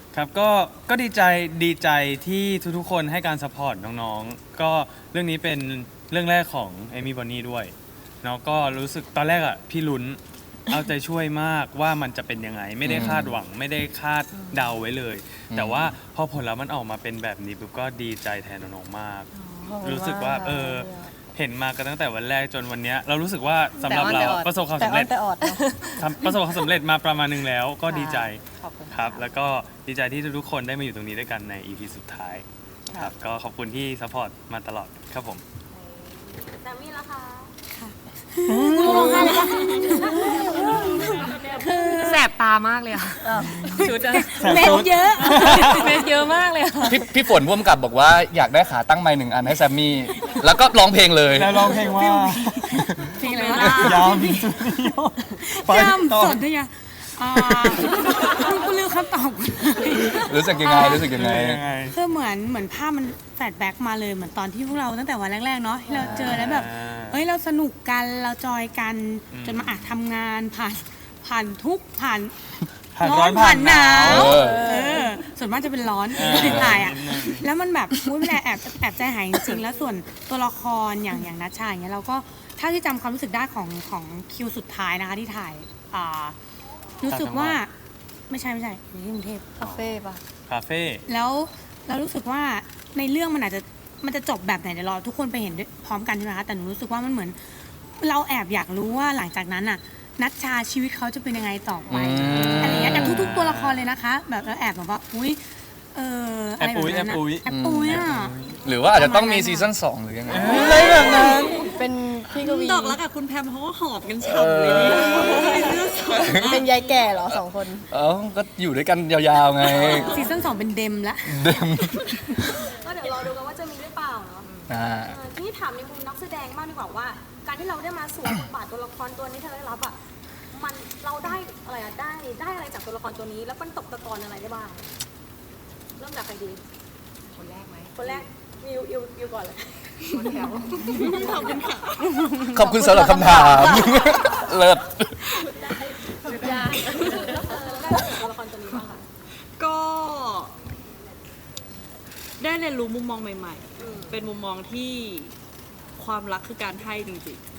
ครับก็ก็ดีใจดีใจที่ทุกๆคนให้การสปอร์ตน้องๆ ก็เรื่องนี้เป็นเรื่องแรกของเอมี่บอนนี่ด้วยเนาะก็รู้สึกตอนแรกอะพี่ลุ้น เอาใจช่วยมากว่ามันจะเป็นยังไง ไม่ได้คาดหวังไม่ได้คาดเดาไว้เลย แต่ว่าพอผลลัพธ์มันออกมาเป็นแบบนี้ปุ๊บก็ดีใจแทนน้องๆมาก รู้สึกว่าเออ เห็นมากันตั้งแต่วันแรกจนวันเนี้ยเรารู้สึกว่าสำหรับแต่เราอ่อนแต่ออด ประสบความแต่สำออเร็ดจแต่ออดเนอะ ทำประสบความสำเร็จมาประมาณหนึงแล้ว ก็ดีใจขอบคุณครับ แล้วก็ดีใจที่ทุกๆคนได้มาอยู่ตรงนี้ด้วยกันใน EP สุดท้ายครับก็ขอบคุณที่ซัพพอร์ตมาตลอดครับผม แซมมี่ล่ะคะแสบตามากเลยอะอ้าวชุดอะเม็ดเยอะ เม็ดเยอะมากเลยอะพี่พี่ฝนพ่วงกับบอกว่าอยากได้ขาตั้งไม้หนึ่งอันให้แซมมี่ แล้วก็ร้องเพลงเลย แล้วร้องเพลงว่าจริงเลยยาวพิงสุดยอดไปย่ำต่อสดด้วยไงอ่าคุณลืมคำตอบรู้สึกยังไงรู้สึกยังไงยังไง คือเหมือนเหมือนภาพมันแฟลชแบ็กมาเลยเหมือนตอนที่พวกเราตั้งแต่วันแรกๆเนาะที่เราเจอแล้วแบบอ่าเอ้ยเราสนุกกันเราจอยกันอืมจนมาอาจทำงานผ่านผ่านทุกข์ผ่านผ่านร้อนผ่านหนาวเออเออส่วนมากจะเป็นร้อนเออติดถ่ายอะนิดนึง แล้วมันแบบมุ้ยแอบแอบใจหายจริงๆแล้วส่วนตัวละครอย่างอย่างนัชชาอย่างเงี้ยเราก็ถ้าที่จำความรู้สึกได้ของของคิวสุดท้ายนะคะที่ถ่ายอ่ารู้สึกว่าไม่ใช่ไม่ใช่อยู่ที่กรุงเทพ คาเฟ่ปะคาเฟ่แล้วเรารู้สึกว่าในเรื่องมันอาจจะมันจะจบแบบไหนเดี๋ยวรอทุกคนไปเห็นด้วยพร้อมกันใช่ไหมคะแต่หนูรู้สึกว่ามันเหมือน เราแอบอยากรู้ว่าหลังจากนั้นน่ะ นัชชาชีวิตเขาจะเป็นยังไงต่อไปอืมอะไรอย่างเงี้ยกับทุกๆตัวละครเลยนะคะ แบบเราแอบแบบว่าอุ้ย เอออะไรแบบนั้นแอบอุ๊ยแอบปุ้ยอะหรือว่าอาจจะต้องมีซีซั่นสองหรือยังไงเลยแบบนั้นเป็นพี่กวีดอกรักกับคุณแพมเขาก็หอบกันฉ่ำเลยนี่เสื้อสวยเป็นยายแก่เหรอสองคนเอ้าก็อยู่ด้วยกันยาวๆไงซีซั่นสองเป็นเดมละเดิมก็เดี๋ยวรอดูกันว่าจะมีหรือเปล่าเนาะอ่าเออทีนี้ถามในมุมนักแสดงบ้างดีกว่าว่า การที่เราได้มาสวมบทบาทตัวละครตัวนี้ที่เราได้รับอะมันเราได้อะไรอะได้ได้อะไรจากตัวละครตัวนี้ แล้วมันตกตะกอนอะไรได้บ้าง เริ่มจากใครดี คนแรกไหมคนแรกวิววิววิวก่อนเลยคนแถวขอบคุณค่ะขอบคุณสำหรับคำถาม เลิศยากเออได้อะไรจากตัวละครตัวนี้บ้างคะก็ ได้เรียนรู้มุมมองใหม่ อืมๆ เป็นมุมมองที่ความรักคือการให้จริง